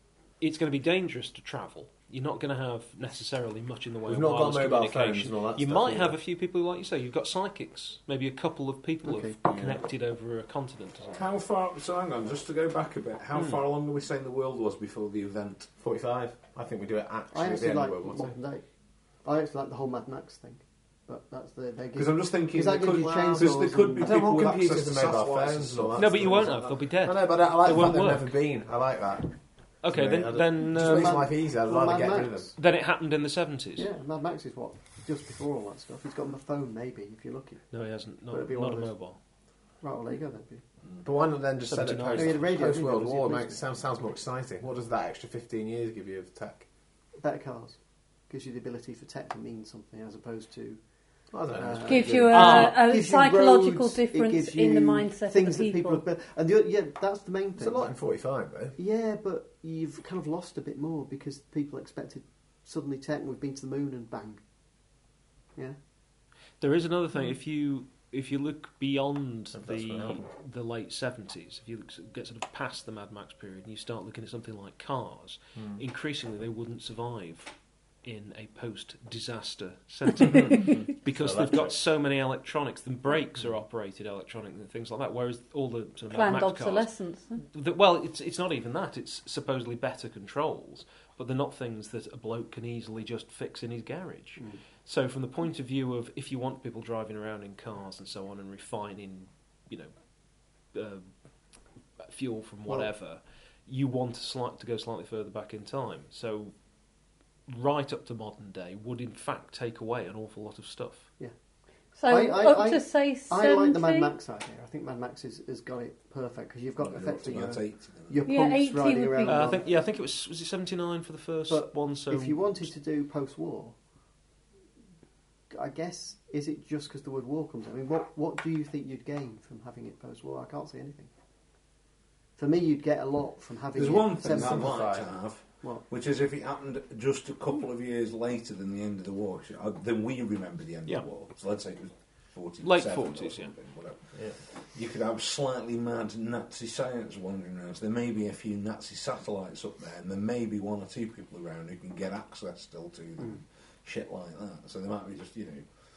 It's going to be dangerous to travel. You're not going to have necessarily much in the way We've of not got wireless mobile phones communication. and all that you stuff, might yeah. have a few people, like you say, you've got psychics. Maybe a couple of people Okay. have connected over a continent. Or something. How far? So hang on, just to go back a bit. How far along are we saying the world was before the event? 45. I think we do it actually. I at the actually end like of World War modern day. I actually like the whole Mad Max thing. But that's the... they Because give- I'm just thinking Is that there could, gonna because change there could be laws I don't people want with access computers to and mobile satellites and phones and all stuff. that. No, but you won't That's have. They'll be II. I dead. know, but I like They the won't fact they've work. never been. I like that. Okay, Yeah, I then don't- then just um, makes life easy. I'd Well, rather Mad get Max. rid of them. then it happened in the seventies. Yeah, Mad Max is what? Just before all that stuff. He's got my phone, maybe, if you're lucky. No, he hasn't. But Not, it'd be not one a of those- mobile. Right, well, there you go, then. But why not then just set it 79. post, Yeah, the radio, post World isn't it? War? It's Makes it sound, sounds more exciting. What does that extra 15 years give you of tech? Better cars. Gives you the ability for tech to mean something as opposed to... I don't know. Uh, it's pretty Gives good. you a, Ah, a gives you psychological roads, it difference gives in the you mindset things of the people. That people have, and the, yeah, that's the main thing. It's a lot in 45, though. Yeah, but you've kind of lost a bit more because people expected suddenly tech. We've been to the moon and bang. Yeah, There is another thing. If you if you look beyond If Hmm. that's what the happened. the late seventies, if you look, get sort of past the Mad Max period, and you start looking at something like cars, Hmm. increasingly they wouldn't survive in a post disaster setting because they've got Electric. so many electronics. The brakes are operated electronically and things like that. Whereas all the sort of Mad Planned Max cars, obsolescence. The, well, it's it's not even that. It's supposedly better controls, but they're not things that a bloke can easily just fix in his garage. Mm. So, from the point of view of if you want people driving around in cars and so on and refining, you know, uh, fuel from Well- whatever, you want to, slight, to go slightly further back in time. So, right up to modern day would in fact take away an awful lot of stuff. So I- I- up I- to say 70? I like the Mad Max idea. I think Mad Max is, has got it perfect because you've got You're up to effectively about your, 80 then. your Yeah, pumps 80 riding would be- around. Uh, I on- think um, yeah, I think it was was it seventy nine for the first Um, But one. So if you wanted to do post war, I guess is it just because the word war comes? in? I mean, what what do you think you'd gain from having it post war? I can't see anything. For me, you'd get a lot from having. There's it one thing that I'd separate. like to have, What? which is if it happened just a couple of years later than the end of the war, so- uh, then we remember the end Yeah. of the war. So let's say it was 40s, Late seven or 40s, yeah. something, whatever. Yeah. You could have slightly mad Nazi science wandering around. So there may be a few Nazi satellites up there, and there may be one or two people around who can get access still to them. Shit like that. So there might be just you know